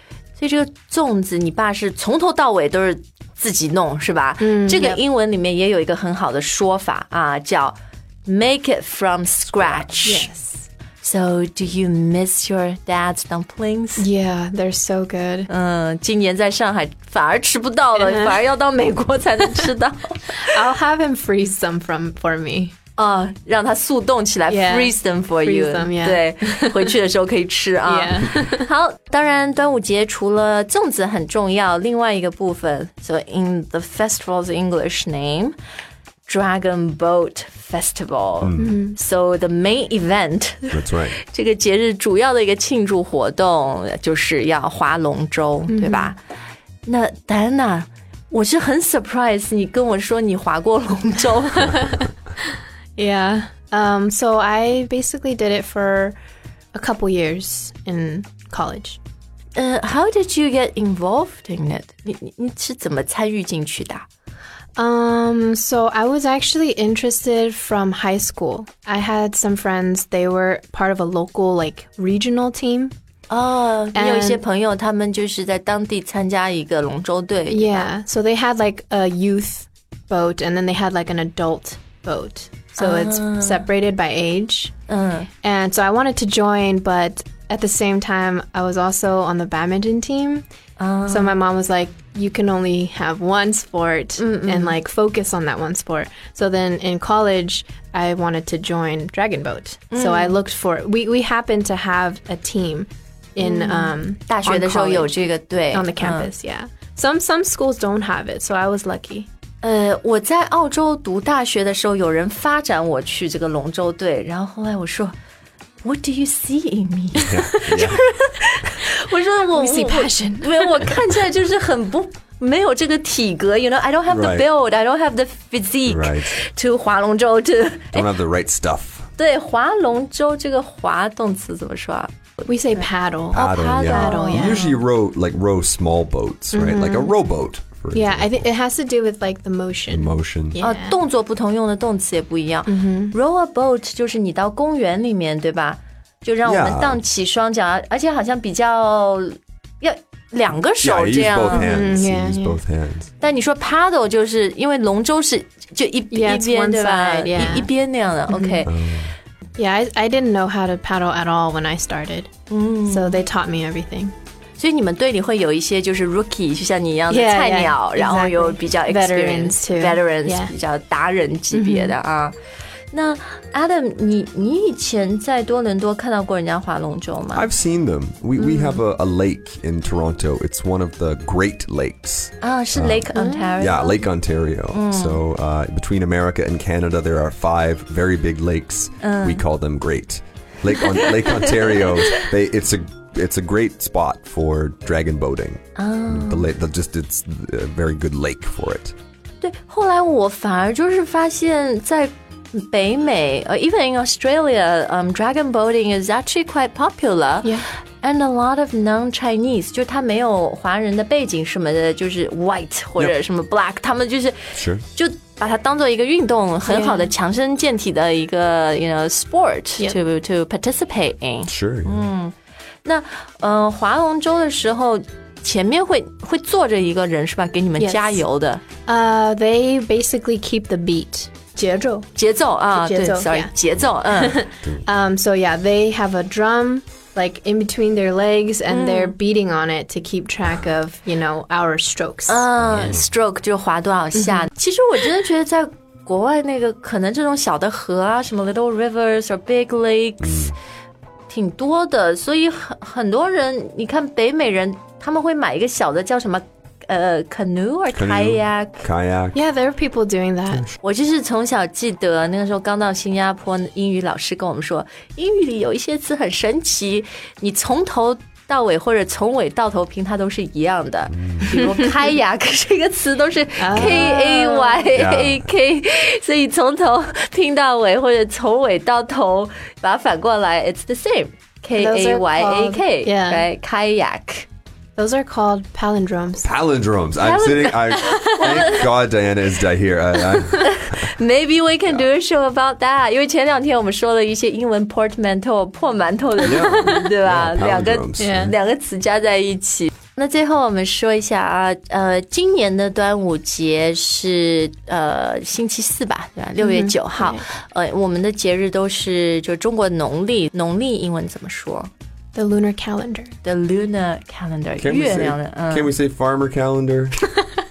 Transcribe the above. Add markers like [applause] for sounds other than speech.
所以这个粽子，你爸是从头到尾都是自己弄，是吧？嗯，这个英文里面也有一个很好的说法啊，叫 make it from scratch。 Yes. So do you miss your dad's dumplings? Yeah, they're so good. 嗯，今年在上海反而吃不到 [laughs] 了，反而要到美国才能吃到。 I'll have him freeze some from for me. 啊、让它速冻起来 Yeah. freeze them for you。 [laughs] Freeze them, yeah. 对，回去的时候可以吃啊。 [laughs] 好，当然端午节除了粽子很重要，另外一个部分，so in the festival's English name。Dragon Boat Festival，、嗯、so the main event， That's right. 这个节日主要的一个庆祝活动就是要划龙舟，嗯对吧？那戴安娜，我是很 surprise 你跟我说你划过龙 [laughs] 舟， Yeah. Um, so I basically did it for a couple years in college. 呃、h o w did you get involved in it？你你你是怎么参与进去的？ Um, so I was actually interested from high school. I had some friends, they were part of a local like regional team. 哦、你有一些 And- 朋友，他们就是在当地参加一个龙舟队。 Yeah. So they had like a youth boat and then they had like an adult boat. So it's separated by age. And so I wanted to join, but at the same time, I was also on the badminton team. So my mom was like, you can only have one sport and like focus on that one sport. So then in college, I wanted to join Dragon Boat. So I looked for we we happened to have a team in um 大学 on 的时候有 college- 这个对 on the 嗯 campus, yeah. Some some schools don't have it, so I was lucky. 呃，我在澳洲读大学的时候，有人发展我去这个龙舟队，然后后来我说，What do you see in me？我说我 We see 我 passion. 没有，我看起来就是很不。没有这个体格，you know, I don't have the Right. build, I don't have the physique Right. to 划龙舟 to Don't have the right stuff. 对划龙舟这个划动词怎么说啊？ We say paddle. Oh, Paddle, yeah. paddle, You yeah. Mm-hmm. Usually row like row small boats, right? Like a rowboat. For Yeah, I think it has to do with like the motion. Motion. 啊 Yeah.，动作不同，用的动词也不一样。Row 嗯 a boat 就是你到公园里面，对吧？就让我们 Yeah. 荡起双桨啊而且好像比较要两个 Yeah, 手 you 这 use 样。啊 both hands. Mm-hmm. yeah, you use yeah. both hands. 但你说 paddle 就是因为龙舟是就一 Yeah, 一 it's 边 one 对吧 side, yeah. 一一边那样的。OK， Yeah, I, I didn't know how to paddle at all when I started. So they taught me everything. 所以你们队里会有一些就是 rookie，就像你一样的 Yeah, 菜鸟 yeah, 然后有 exactly. 比较 Veterans experience too. veterans Yeah. 嗯比较达人级别的啊。那 Adam，你你以前在多伦多看到过人家划龙舟吗？ I've seen them. We, we have a, a lake in Toronto. It's one of the Great Lakes. 啊，是 Lake Ontario。 Yeah, Lake Ontario. So uh, between America and Canada, there are five very big lakes. We call them Great Lake on, Lake Ontario. They, it's a it's a great spot for dragon boating. The lake, the, just it's a very good lake for it. 对，后来我反而就是发现，在北美，呃、e v e n in Australia，嗯、d r a g o n boating is actually quite popular。 Yeah. And a lot of non-Chinese，就他没有华人的背景什么的，就是 white 或者什么 black，、他们就是 Sure. 就把它当做一个运动，很好的强身健体的一个 you know sport Yeah. to to participate in。 Sure. yeah. 那呃，划龙舟的时候，前面会会坐着一个人是吧？给你们 Yes. 加油的。 Uh, they basically keep the beat. 节奏.节奏啊，节奏对，sorry， yeah 节奏， [laughs] 嗯 Um, so yeah, they have a drum like in between their legs and they're beating on it to keep track of, you know, our strokes. 嗯，stroke 嗯就划多少下。其实我真的觉得在国外那个可能这种小的河啊，什么 little rivers or big lakes，挺多的，所以很很多人，你看北美人他们会买一个小的叫什么呃 canoe or Canoe kayak。 Kayak. yeah, there are people doing that. 我就是从小记得那个时候刚到新加坡，英语老师跟我们说，英语里有一些词很神奇，你从头到尾或者从尾到头拼它都是一样的，比如 kayak 这个词都是 k a y a k，所 [laughs] 以从头拼到尾或者从尾到头把它反过来，it's the same。K Those A are Y A called- K， yeah. right? Kayak. Those are called palindromes. Palindromes. I'm sitting. I thank God Diana is di- here. I, I, Maybe we can do a show about that，因为前两天我们说了一些英文 portmanteau 破馒头哎的 [laughs] Yeah. 对吧 Yeah, 两个 palindromes. 两个词加在一起。那最后我们说一下啊，呃，今年的端午节是呃星期四吧，对吧？六月九号、呃，我们的节日都是就中国农历，农历英文怎么说 The lunar calendar. ？The lunar calendar， can we 月 say? 亮的，uh. 嗯 Can we say [laughs] farmer calendar?